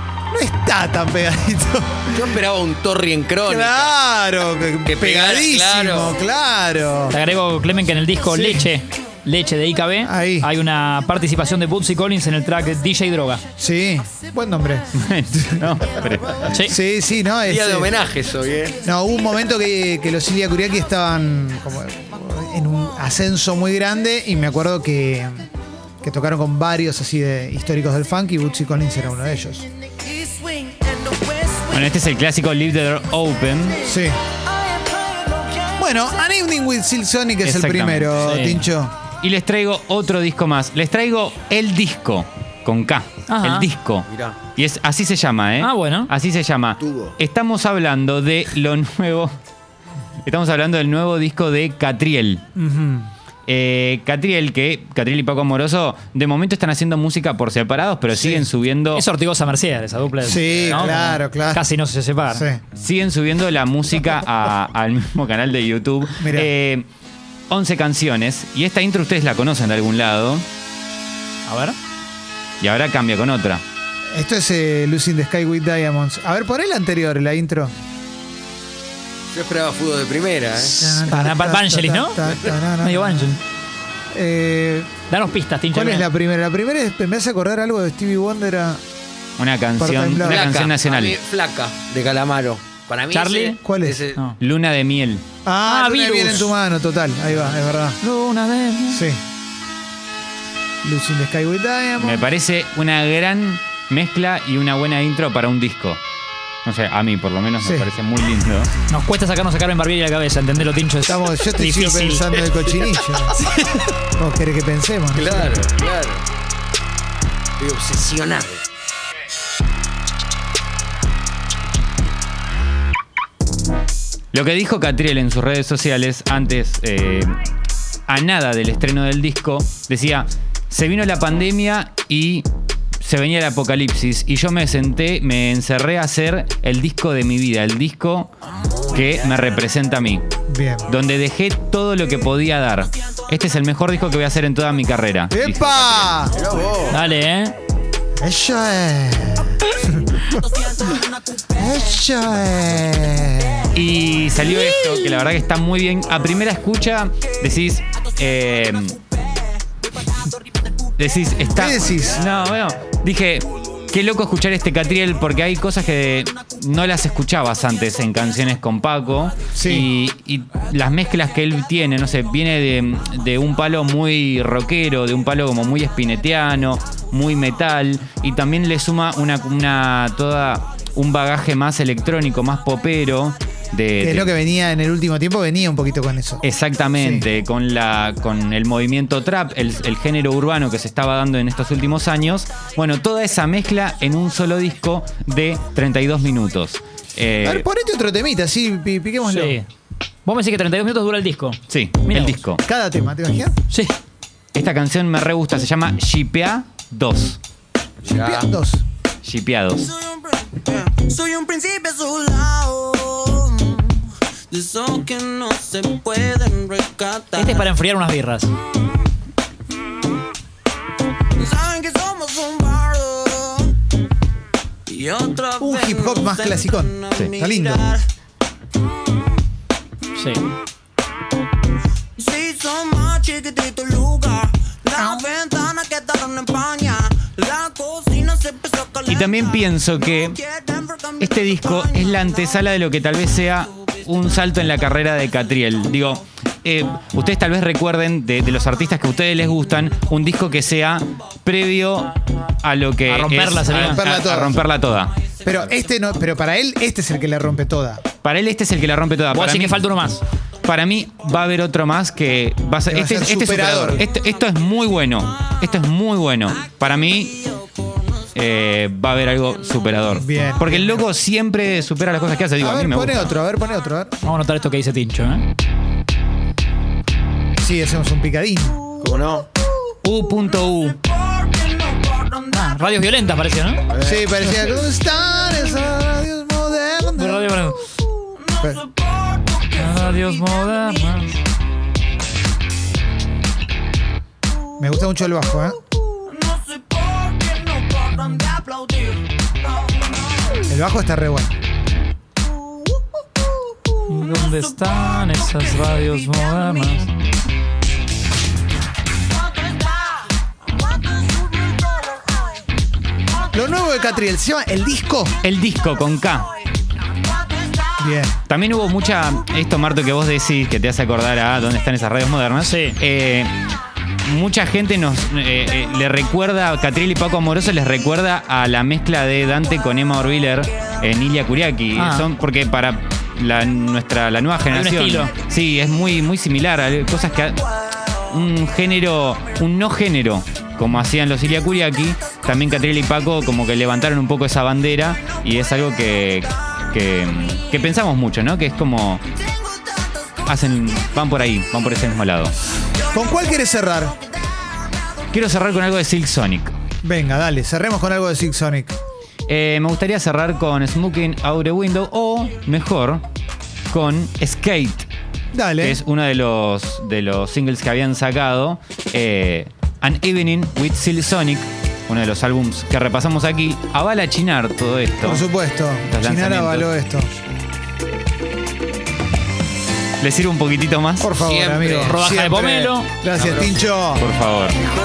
No está tan pegadito. Yo esperaba un Torri en crónica. Claro, que- Que pegara, pegadísimo, claro. Te agrego, Clemen, que en el disco Sí. Leche, Leche de IKB, Ahí. hay una participación de Bootsy Collins en el track DJ Droga. Sí, buen nombre. no, pero- Sí. Sí, sí, no, es, Día de eh, homenajes hoy, ¿eh? No, hubo un momento que, que los Ilia Kuriaki estaban como en un ascenso muy grande y me acuerdo que, que tocaron con varios así de históricos del funk y Bootsy Collins era uno de ellos. Bueno, este es el clásico Leave the Door Open. Sí. Bueno, An Evening with Silk Sonic es el Exactamente, primero, sí. Tincho. Y les traigo otro disco más. Les traigo el disco con K. Ajá. El disco. Mirá. Y es así se llama, ¿eh? Ah, bueno. Así se llama. Tubo. Estamos hablando de lo nuevo. Estamos hablando del nuevo disco de Catriel. Eh, Catriel, que Catriel y Paco Amoroso de momento están haciendo música por separados, pero siguen subiendo Es Ortigosa Mercier, esa dupla. Oh. Sí, ¿no? claro, claro. Casi no se separan. Sí. siguen subiendo la música a- al mismo canal de YouTube. Mirá. Eh, 11 canciones y esta intro ustedes la conocen de algún lado A ver. y ahora cambia con otra. Esto es eh, Lucy in the Sky with Diamonds. A ver, por el anterior, la intro. Yo esperaba fútbol de primera, ¿eh? Ah, Para- para Vangelis, ¿no? Medio Angel. Eh, Danos pistas, Tincho. ¿Cuál es la mira. primera? La primera es, me hace acordar algo de Stevie Wonder. a- Una canción, Part-time una Love. canción nacional. para mí, flaca, de Calamaro. Para mí ¿Charlie? ese- ¿Cuál es? ese- No. Luna de miel. Ah, Ah, Luna de Virus. miel en tu mano, total. Ahí va, es verdad. Luna de- Sí. Lucy in the Sky with Me Diamonds. parece una gran mezcla y una buena intro para un disco. No sé, a mí por lo menos me Sí. parece muy lindo. Nos cuesta sacarnos a Carmen Barbieri de la cabeza, entenderlo, Tincho. Es Estamos, yo estoy sigo difícil. pensando en el cochinillo. ¿Cómo querés que pensemos? no? Claro, claro. Estoy obsesionado. Lo que dijo Catriel en sus redes sociales antes, eh, a nada del estreno del disco, decía, se vino la pandemia y se venía el apocalipsis y yo me senté, me encerré a hacer el disco de mi vida, el disco que me representa a mí. Bien. donde dejé todo lo que podía dar. Este es el mejor disco que voy a hacer en toda mi carrera. ¡Epa! Dale, ¿eh? Eso es. Eso es. Y salió esto, que la verdad que está muy bien. A primera escucha decís... eh, decís, está... ¿Qué decís? No, bueno, dije... Qué loco escuchar este Catriel porque hay cosas que no las escuchabas antes en canciones con Paco. Sí. Y, y las mezclas que él tiene, no sé, viene de, de un palo muy rockero, de un palo como muy espineteano, muy metal. Y también le suma una, una toda un bagaje más electrónico, más popero. De, Que de- es lo que venía en el último tiempo, venía un poquito con eso. Eh, Exactamente, con, la, con el movimiento trap, el, el género urbano que se estaba dando en estos últimos años. Bueno, toda esa mezcla en un solo disco de 32 minutos. Eh, A ver, ponete otro temita, así pi- piquémoslo. Sí. Vos me decís que 32 minutos dura el disco. sí, Mirá el vos. disco. Cada tema, ¿te imaginas? Sí. Esta canción me re gusta, se llama Shippea 2. Ya. Dos. Shipeados. Soy un príncipe, soy un príncipe azulado, de esos que no se pueden rescatar. Este es para enfriar unas birras. Saben que somos un bardo. Y otra Un vez hip hop nos más clasicón. entran a Sí. Está lindo. mirar. Sí. Ah, Sí, son más chiquititos Luca. Las ventanas quedaron en paña. La cocina se empezó a calentar. Y también pienso que este disco es la antesala de lo que tal vez sea un salto en la carrera de Catriel. Digo, eh, ustedes tal vez recuerden de, de los artistas que a ustedes les gustan, un disco que sea previo a lo que. A romperla, es- sería. a, Romperla a- a toda. romperla toda. Pero este no, pero para él, este es el que la rompe toda. Para él, este es el que la rompe toda. Vos Para decís mí, que falta uno más. para mí va a haber otro más que va a ser. Que va a Este, ser este es superador. superador. Este- esto es muy bueno. Esto es muy bueno. Para mí. eh, va a haber algo superador. Bien. Porque el loco siempre supera las cosas que hace. Digo, a, a mí ver, me pone gusta. otro, a ver, pone otro, a ver. Vamos a anotar esto que dice Tincho, ¿eh? sí, hacemos un picadín. ¿Cómo no? U.U. Ah, radios violentas parecía, ¿no? Sí, parecía estar esa radios De radio modernos. para- Pero- Radios modernas. Me gusta mucho el bajo, ¿eh? El bajo está re bueno. ¿Dónde están esas radios modernas? Lo nuevo de Catriel, ¿se llama El Disco? El disco con K. Bien. También hubo mucha. Esto, Marto, que vos decís, que te hace acordar a dónde están esas radios modernas. Sí. Eh, mucha gente nos eh, eh, le recuerda, Catril y Paco Amoroso les recuerda a la mezcla de Dante con Emma Orwiller en Ilia Kuriaki. Ah. Son porque para la, nuestra, la nueva un generación. estilo. Sí, es muy, muy similar. a Cosas que. ha- Un género. Un no género. Como hacían los Ilia Kuriaki. También Catril y Paco como que levantaron un poco esa bandera. Y es algo que. que, que pensamos mucho, ¿no? Que es como. Hacen. Van por ahí, van por ese mismo lado. ¿Con cuál quieres cerrar? Quiero cerrar con algo de Silk Sonic. Venga, dale, cerremos con algo de Six Sonic. Eh, me gustaría cerrar con Smoking Out the Window o, mejor, con Skate, Dale. que es uno de los, de los singles que habían sacado. eh, An Evening with Silk Sonic, uno de los álbums que repasamos aquí. Avala chinar todo esto. Por supuesto. Chinar lanzamientos. avaló esto. ¿Le sirve un poquitito más? Por favor, Siempre. amigo. Rodaja de siempre. pomelo. Gracias, Tincho. Por favor.